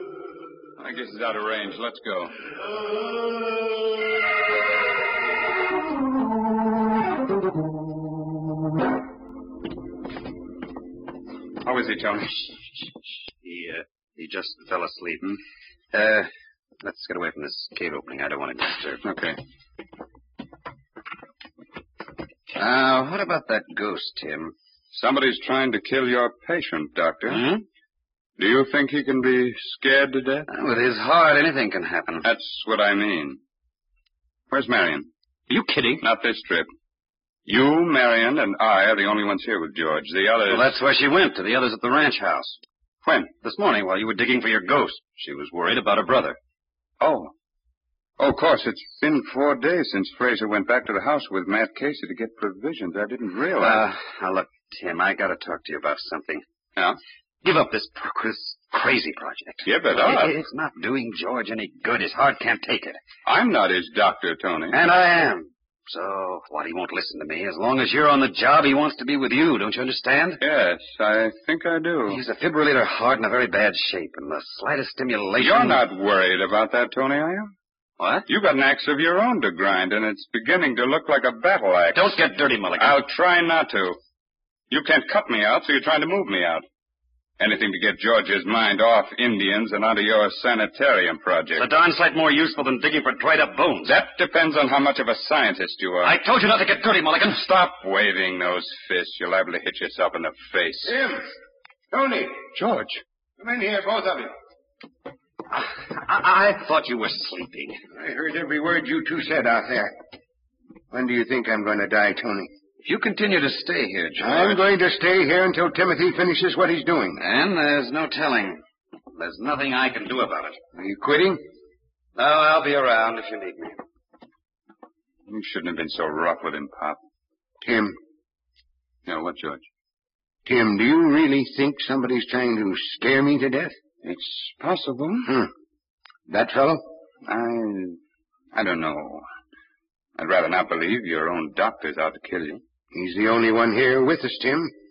out of range. Let's go. How is he, Tony? He, uh, he just fell asleep. Uh, let's get away from this cave opening. I don't want to get disturbed. Okay. Now, Uh, what about that ghost, Tim? Somebody's trying to kill your patient, Doctor. Hmm? Do you think he can be scared to death? Uh, With his heart, anything can happen. That's what I mean. Where's Marion? Are you kidding? Not this trip. You, Marion, and I are the only ones here with George. The others. Well, that's where she went, to the others at the ranch house. when? This morning, while you were digging for your ghost, she was worried about her brother. Oh. Oh, of course, it's been four days since Fraser went back to the house with Matt Casey to get provisions. I didn't realize. Uh, now look, Tim, I gotta talk to you about something. Yeah? Give up this, pro- this crazy project. Give it It- up? it- it's not doing George any good. His heart can't take it. I'm not his doctor, Tony. And I am. So, what, he won't listen to me. As long as you're on the job, he wants to be with you. Don't you understand? Yes, I think I do. He's a fibrillator heart in a very bad shape, and the slightest stimulation. You're not worried about that, Tony, are you? What? You've got an axe of your own to grind, and it's beginning to look like a battle axe. Don't get dirty, Mulligan. I'll try not to. You can't cut me out, so you're trying to move me out. Anything to get George's mind off Indians and onto your sanitarium project. The darn sight more useful than digging for dried up bones. that depends on how much of a scientist you are. I told you not to get dirty, Mulligan. Stop waving those fists. You're liable to hit yourself in the face. Tim! Tony! George. Come in here, both of you. I, I thought you were sleeping. I heard every word you two said out there. When do you think I'm going to die, Tony? If you continue to stay here, George. I'm going to stay here until Timothy finishes what he's doing. And there's no telling. There's nothing I can do about it. Are you quitting? No, I'll be around if you need me. You shouldn't have been so rough with him, Pop. Tim, You know what, George? Tim, do you really think somebody's trying to scare me to death? It's possible. Hmm. That fellow? I. I don't know. I'd rather not believe your own doctor's out to kill you. He's the only one here with us, Tim.